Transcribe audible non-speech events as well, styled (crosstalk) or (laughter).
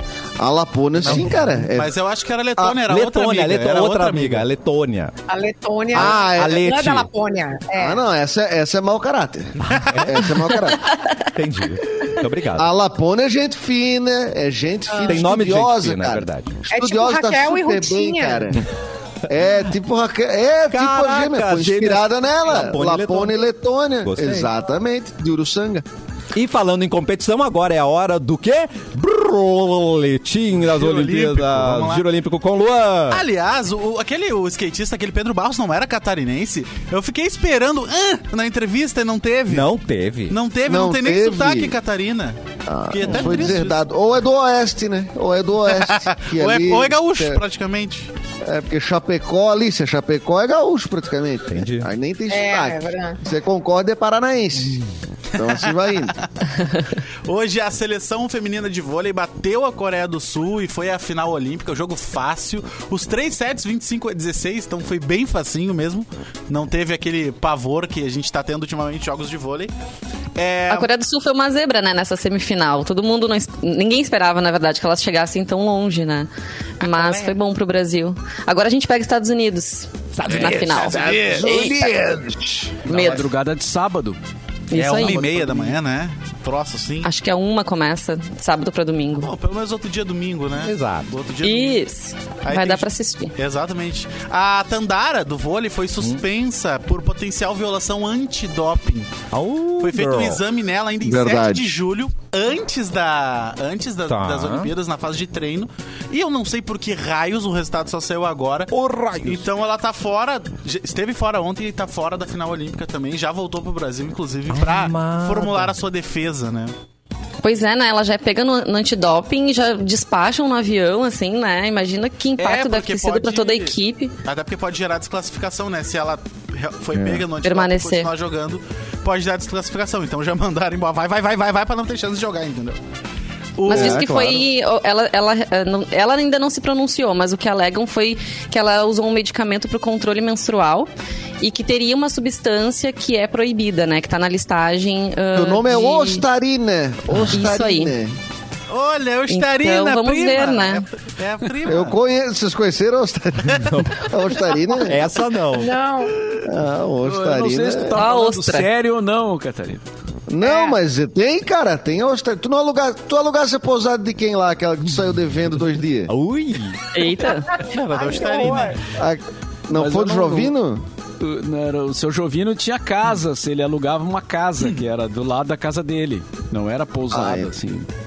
A Lapônia, sim, cara. É- Mas eu acho que era Letônia, era outra Ah, Letônia, amiga. Leto- era outra amiga, Letônia. A Letônia. Ah, é- a Leti. da Lapônia. É. Ah, não, essa, essa é mau caráter. essa é mau caráter. Entendi. Muito obrigado. A Lapônia é gente fina, é gente fina. Ah. Tem nome de gente estudiosa, fina, é cara. verdade. É tipo Estudiosa tá Raquel e super bem, Rutinha. cara. É, tipo Raquel. É, tipo Caraca, a gêmea. Foi gêmeas- inspirada nela. Lapônia e Lapônia, e Letônia. Gostei. Exatamente. De Uruçanga. E falando em competição, agora é a hora do quê? Boletim das Giro Olímpico, vamos Olimpíadas. lá. Ah, Giro Olímpico com Luan. Aliás, o, aquele o skatista, aquele Pedro Barros, não era catarinense? Eu fiquei esperando ah, na entrevista e não teve. Não teve. Não teve, não, Não tem nem teve. sotaque, Catarina. Fiquei até Foi triste. deserdado. Ou é do Oeste, né? Ou é do Oeste. (laughs) que Ou é, ali- ou é gaúcho, É, praticamente. é, porque Chapecó ali, se é Chapecó, é gaúcho praticamente. Entendi. Aí nem tem É, é sotaque. verdade. Você concorda, é paranaense. Hum. Então assim vai (laughs) indo. Hoje a seleção feminina de vôlei bateu a Coreia do Sul e foi à final olímpica, jogo fácil. Os três sets, 25 a 16, então foi bem facinho mesmo. Não teve aquele pavor que a gente tá tendo ultimamente em jogos de vôlei. É, A Coreia do Sul foi uma zebra, né, nessa semifinal. Todo mundo não. es- Ninguém esperava, na verdade, que elas chegassem tão longe, né? Mas foi bom pro Brasil. Agora a gente pega Estados Unidos na final. É, Na Medo. madrugada de sábado. é Isso uma e aí. meia da manhã, né? Troço assim. Acho que a uma começa, sábado pra domingo. Bom, pelo menos outro dia é domingo, né? Exato. Outro dia é domingo. Isso. Aí Vai tem dar que- pra assistir. Exatamente. A Tandara do vôlei foi suspensa por potencial violação antidoping. Au, Foi feito girl. um exame nela ainda em Verdade. 7 de julho, antes, da, antes da- Tá. das Olimpíadas, na fase de treino. E eu não sei por que raios o resultado só saiu agora. Ô, raios. Então ela tá fora, já esteve fora ontem e tá fora da final olímpica também. Já voltou pro Brasil, inclusive, pra Amada. formular a sua defesa, né? Pois é, né? Ela já pega no, no antidoping, já despacham no avião, assim, né? Imagina que impacto deve É, porque ter sido pra pode- toda a equipe. Até porque pode gerar desclassificação, né? Se ela re- foi É. pega no antidoping e Permanecer. continuar jogando, pode dar desclassificação. Então já (laughs) mandaram embora. Vai, vai, vai, vai, vai pra não ter chance de jogar, entendeu? O- Mas É, diz que foi. Ela, ela, eh, não- ela ainda não se pronunciou, mas o que alegam foi que ela usou um medicamento para o controle menstrual e que teria uma substância que é proibida, né? Que tá na listagem. ah, Meu nome é de- Ostarina. aí. Ostarina. Olha, eu estaria Então, na vamos prima. ver, né? É, é a prima. Eu conheço, vocês conheceram a Ostarina? A (laughs) Ostarina? Essa não. Não, Ah, o Eu não sei se tu Ostarina. tá A falando ostra. sério ou não, Catarina. Não, mas tem, cara, tem a Ostarina. Tu não alugasse, tu alugasse a pousada de quem lá, aquela que tu saiu devendo dois dias? Ui. É, Eita! Era da Ostarina. A- Ah, não Mas foi eu do não- Jovino? O- não né, era- O seu Jovino tinha casa, se ele alugava uma casa, que era do lado da casa dele. Não era Ah, é. pousada, assim.